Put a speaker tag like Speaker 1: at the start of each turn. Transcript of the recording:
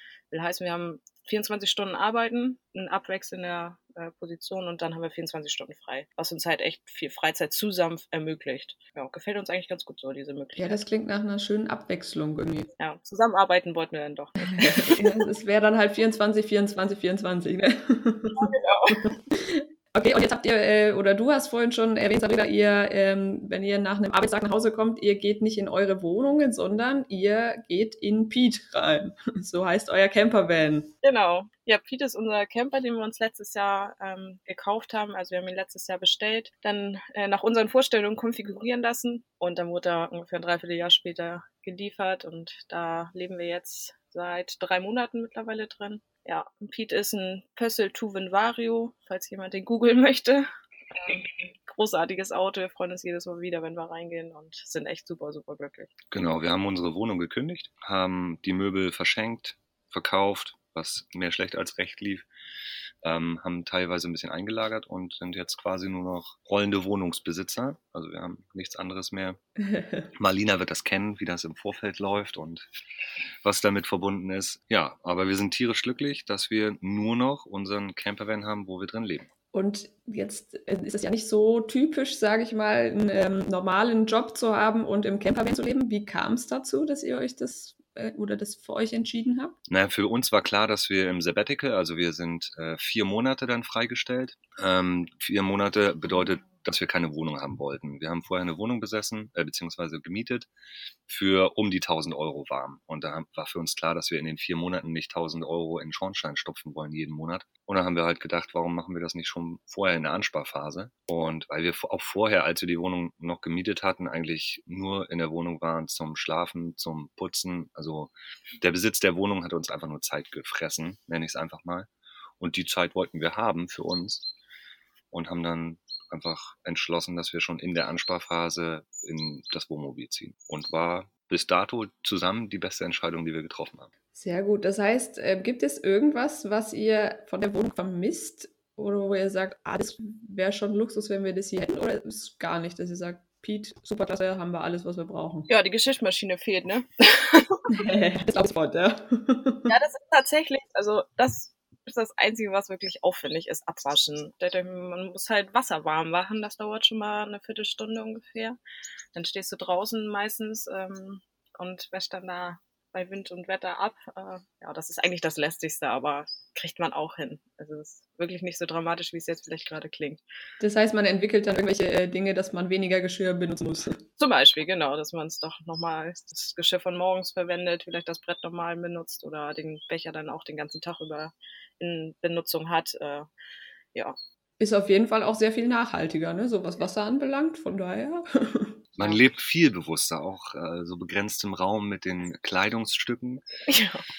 Speaker 1: Will heißen, wir haben 24 Stunden arbeiten, einen Abwechsel in der äh, Position und dann haben wir 24 Stunden frei, was uns halt echt viel Freizeit zusammen ermöglicht. Ja, gefällt uns eigentlich ganz gut so, diese Möglichkeit.
Speaker 2: Ja, das klingt nach einer schönen Abwechslung irgendwie.
Speaker 1: Ja, zusammenarbeiten wollten wir dann doch.
Speaker 2: Es wäre dann halt 24, 24, 24, ne? Ja, genau. Okay, und jetzt habt ihr, äh, oder du hast vorhin schon erwähnt, Sabrina, ihr, ähm, wenn ihr nach einem Arbeitstag nach Hause kommt, ihr geht nicht in eure Wohnungen, sondern ihr geht in Pete rein. So heißt euer Campervan.
Speaker 1: Genau. Ja, Pete ist unser Camper, den wir uns letztes Jahr ähm, gekauft haben. Also wir haben ihn letztes Jahr bestellt, dann äh, nach unseren Vorstellungen konfigurieren lassen und dann wurde er ungefähr ein Dreivierteljahr später geliefert und da leben wir jetzt seit drei Monaten mittlerweile drin. Ja, Pete ist ein Pössl Tuven Vario, falls jemand den googeln möchte. Großartiges Auto. Wir freuen uns jedes Mal wieder, wenn wir reingehen und sind echt super, super glücklich.
Speaker 3: Genau, wir haben unsere Wohnung gekündigt, haben die Möbel verschenkt, verkauft, was mehr schlecht als recht lief ähm, haben teilweise ein bisschen eingelagert und sind jetzt quasi nur noch rollende Wohnungsbesitzer. Also wir haben nichts anderes mehr. Marlina wird das kennen, wie das im Vorfeld läuft und was damit verbunden ist. Ja, aber wir sind tierisch glücklich, dass wir nur noch unseren Campervan haben, wo wir drin leben.
Speaker 2: Und jetzt äh, ist es ja nicht so typisch, sage ich mal, einen ähm, normalen Job zu haben und im Campervan zu leben. Wie kam es dazu, dass ihr euch das oder das für euch entschieden habt?
Speaker 3: Na, für uns war klar, dass wir im Sabbatical, also wir sind äh, vier Monate dann freigestellt. Ähm, vier Monate bedeutet dass wir keine Wohnung haben wollten. Wir haben vorher eine Wohnung besessen, äh, beziehungsweise gemietet, für um die 1000 Euro warm. Und da war für uns klar, dass wir in den vier Monaten nicht 1000 Euro in Schornstein stopfen wollen jeden Monat. Und da haben wir halt gedacht, warum machen wir das nicht schon vorher in der Ansparphase? Und weil wir auch vorher, als wir die Wohnung noch gemietet hatten, eigentlich nur in der Wohnung waren zum Schlafen, zum Putzen. Also der Besitz der Wohnung hat uns einfach nur Zeit gefressen, nenne ich es einfach mal. Und die Zeit wollten wir haben für uns und haben dann einfach entschlossen, dass wir schon in der Ansparphase in das Wohnmobil ziehen. Und war bis dato zusammen die beste Entscheidung, die wir getroffen haben.
Speaker 2: Sehr gut. Das heißt, äh, gibt es irgendwas, was ihr von der Wohnung vermisst? Oder wo ihr sagt, ah, das wäre schon Luxus, wenn wir das hier hätten? Oder ist es gar nicht, dass ihr sagt, Pete, super klasse, haben wir alles, was wir brauchen?
Speaker 1: Ja, die Geschirrmaschine fehlt, ne?
Speaker 2: das glaube ich sofort, ja.
Speaker 1: ja, das ist tatsächlich, also das ist das Einzige, was wirklich aufwendig ist, abwaschen. Man muss halt Wasser warm machen, das dauert schon mal eine Viertelstunde ungefähr. Dann stehst du draußen meistens ähm, und wäschst dann da bei Wind und Wetter ab. Äh, ja, das ist eigentlich das Lästigste, aber kriegt man auch hin. Also es ist wirklich nicht so dramatisch, wie es jetzt vielleicht gerade klingt.
Speaker 2: Das heißt, man entwickelt dann irgendwelche äh, Dinge, dass man weniger Geschirr benutzen muss.
Speaker 1: Zum Beispiel, genau, dass man es doch nochmal, das Geschirr von morgens verwendet, vielleicht das Brett nochmal benutzt oder den Becher dann auch den ganzen Tag über in Benutzung hat. Äh, ja.
Speaker 2: Ist auf jeden Fall auch sehr viel nachhaltiger, ne? so was Wasser anbelangt, von daher.
Speaker 3: Man ja. lebt viel bewusster, auch äh, so begrenzt im Raum mit den Kleidungsstücken. Ja.